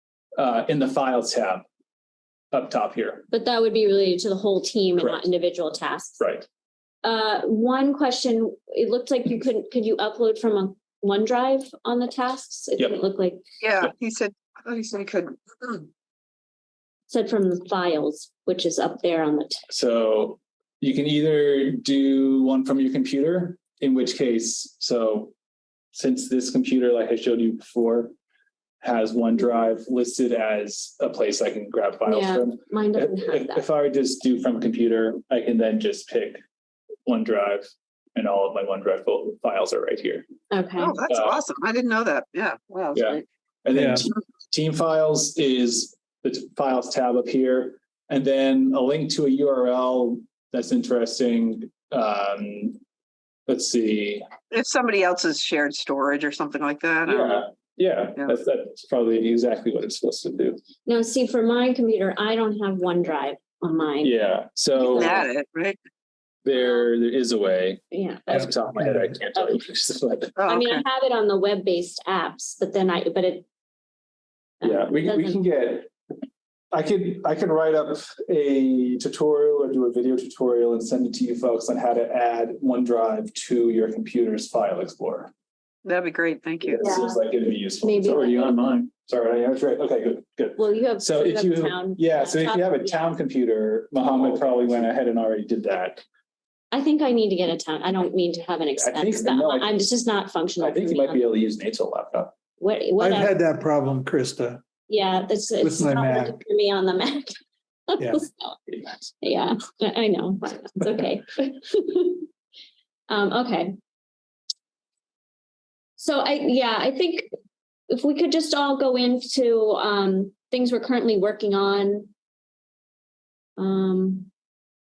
uh, in the Files tab up top here. But that would be related to the whole team and Correct. not individual tasks. Right. Uh, one question, it looked like you couldn't, could you upload from a OneDrive on the tasks? It Yep. didn't look like, Yeah, he said, I thought he said he Oh, could. said from the files, which is up there on the, t- So you can either do one from your computer, in which case, so since this computer, like I showed you before, has OneDrive listed as a place I can grab files Yeah. from. mine If, doesn't have if- that. if I were just do from computer, I can then just pick OneDrive and all of my OneDrive fol- files are right here. Okay, Oh, that's Uh, awesome. I didn't know that. Yeah, wow. that's Yeah. great. And then Yeah. team, team files is the t- files tab up here, and then a link to a URL that's interesting. Um, let's see. If somebody else's shared storage or something like that. I don't know. Yeah, yeah, Yeah. that's that's probably exactly what it's supposed to do. now see, for my computer, I don't have OneDrive on mine. Yeah, so Isn't that it, right? there there is a way. Yeah. Off the top of my head, I can't tell you. but Oh, I mean, I okay. have it on the web-based apps, but then I, but it. yeah, we we can get. I could I could write up a tutorial or do a video tutorial and send it to you folks on how to add OneDrive to your computer's file explorer. That'd be great. Thank you. Um, It seems like it'd be useful. Maybe It's already like- on mine. Sorry, that's right. Okay, good, good. Well, you have. So if have you, town yeah, so if you have a laptop. town computer, Mohammed probably went ahead and already did that. I think I need to get a town. I don't mean to have an expense. that no, I- mu- I'm just not functional. I think for you me might be able to use Nate's old laptop. What, I've whatever. had that problem, Krista. Yeah, that's. with it's my not Mac. working For me on the Mac. Yeah. So, Yeah, I I know. It's okay. Um, okay. So I, yeah, I think if we could just all go into, um, things we're currently working on. Um,